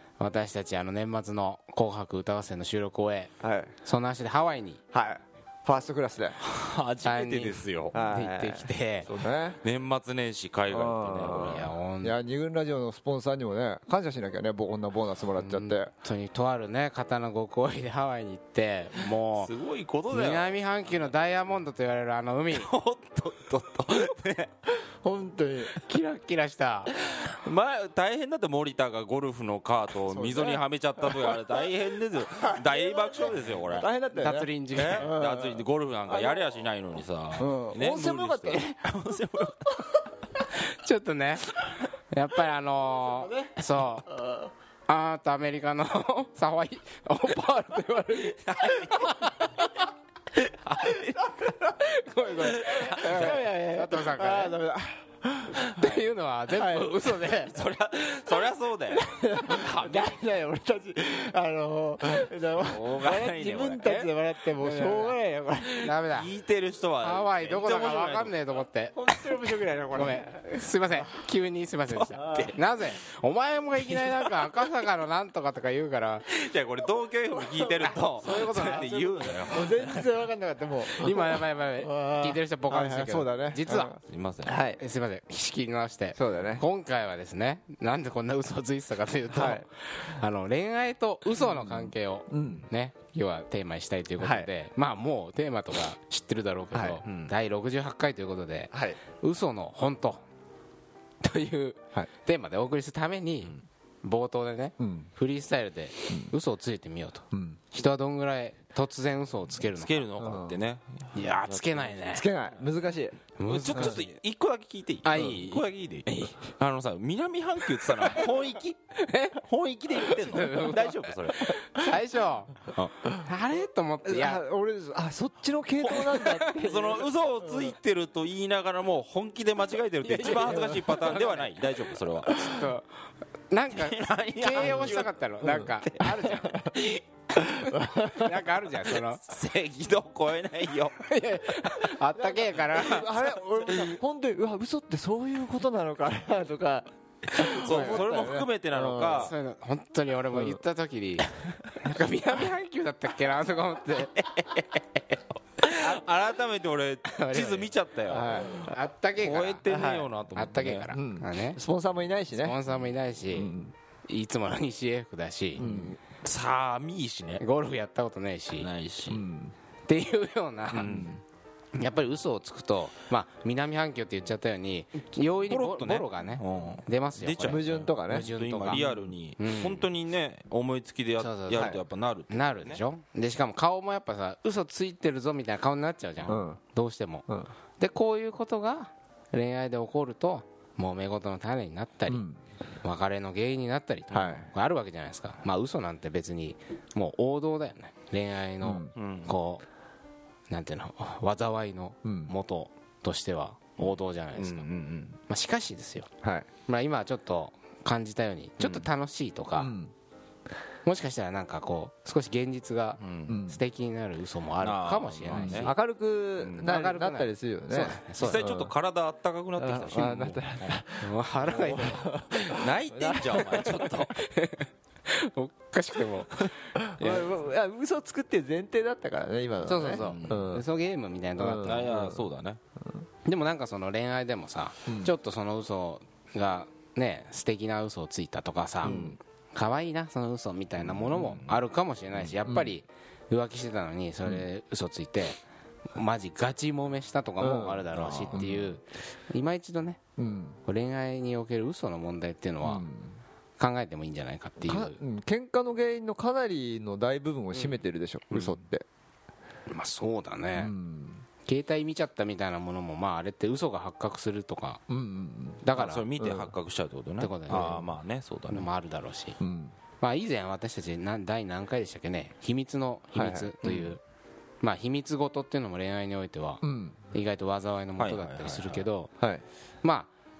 私たちあの年末の紅白歌合戦の収録を終え、はいその足でハワイにはいファーストクラスで 初めてですよは行いってきて、そうね年末年始海外行ってねこいれや本いや二軍ラジオのスポンサーにもね感謝しなきゃねこんなボーナスもらっちゃって当にとあるね方のご好意でハワイに行って、もうすごいことだよ南半球のダイヤモンドと言われるあの海。 おっとっとっと、ね、本当にキラキラした前大変だって森田がゴルフのカートを溝にはめちゃったとあれ大変ですよ大爆笑ですよこれ大変だったよね脱輪時ね間だってゴルフなんかやりゃしないのにさ、うん温泉もよかったよね温泉もよかっちょっとねやっぱりあのー、そうあーとアメリカの サファイオパールと言われるごめんごめんいやいや佐藤さんかあらあねダメだっていうのは全部嘘で、たそりゃそりゃそうだよダメだよ俺たちあのーだからょうがないね 自分たちで笑ってもうしょうがないよこれダメだ聞いてる人はハワイどこだか分かないんねえと思って本当に面白くないなこごめんすいません急にすいませんで したなぜお前もいきなりなんか赤坂のなんとかとか言うからじゃこれ東京 FM 聞いてるとそういうことねやって言うのよもう全然分かんなかったもう今やばいやばいやばい聞いてる人ボカンしてるけど、はいはいそうだね実は、うんすいませんはいえすいません仕切り直してそうだね今回はですねなんでこんな嘘をついてたかというと、はいあの恋愛と嘘の関係をんね、要はテーマにしたいということで、まあもうテーマとか知ってるだろうけど、はいうん第68回ということではい「嘘の本当」というはいテーマでお送りするために、冒頭でね、うんフリースタイルで嘘をついてみようと、うん人はどんぐらい突然嘘をつけるのつかけるのかってねいやーつけないねつけない難しいうんちょちょっと一個だけ聞いていいあいい一個だけいいでいいあのさ南半球ってさ な本域本域で言ってんの 大丈夫それ最初あれと思っていいやや俺ですあそっちの系統なんだってい うその嘘をついてると言いながらも本気で間違えてるって一番恥ずかしいパターンではない大丈夫それ はちょっとなんか形容したかったのなんかあるじゃんなんかあるじゃんその赤道超えないよあったけえからあれ俺さ本当にうわ嘘ってそういうことなのかなとかそうそれも含めてなのかそういうの本当に俺も言った時になんか南半球だったっけなとか思って改めて俺地図見ちゃったよはあったけえから超えてねえよなとあ思っってたねけえからうんまあねいスポンサーもいないしスポねンサーもいないしいつもの CF だしさあ見いしねゴルフやったことないしないしうんっていうような、やっぱり嘘をつくと、まあ、南半球って言っちゃったように容易にポロボロッとねがねうん出ますよ出ちゃうこ矛盾とかれね矛盾と今かリアルにうん本当にね思いつきでやそうそうそうやるとやっぱなるなるでしょ、でしかも顔もやっぱさ嘘ついてるぞみたいな顔になっちゃうじゃん、うんどうしてもうんでこういうことが恋愛で起こると揉め事の種になったり、うん別れの原因になったり、はいあるわけじゃないですかまあ嘘なんて別にもう王道だよね恋愛の、うんこうなんていうの災いのうん元としては王道じゃないですか、うんうんまあ、しかしですよ、はいまあ、今はちょっと感じたようにちょっと楽しいとか、うんもしかしたらなんかこう少し現実がうんうん素敵になる嘘もあるかもしれないし、まあね明るくな明るくなないったりするよねそうだねそ実うだ際ねちょっと体あったかくなってきたしああなったもう腹が痛い泣いてんじゃんお前ちょっとおかしくてもいやいや嘘つくっていう前提だったからね今のねそうそうそう、うん嘘ゲームみたいなとこだった、いやそうだねでもなんかその恋愛でもさ、ちょっとその嘘がね素敵な嘘をついたとかさ、可愛いなその嘘みたいなものもあるかもしれないし、やっぱり浮気してたのにそれ嘘ついて、マジガチ揉めしたとかもあるだろうしっていう、今一度ねうん恋愛における嘘の問題っていうのは考えてもいいんじゃないかっていう、かうん喧嘩の原因のかなりの大部分を占めてるでしょ嘘ってまあそうだね、うん携帯見ちゃったみたいなものもまああれって嘘が発覚するとかうんうんだかあらそれ見て発覚しちゃうってことね、ってことだよねああまあねそうだねのもあるだろうしうんうんまあ以前私たち何第何回でしたっけね秘密の秘はいはい密というまあ秘密事っていうのも恋愛においてはうん意外と災いのもとだったりするけどはいまあ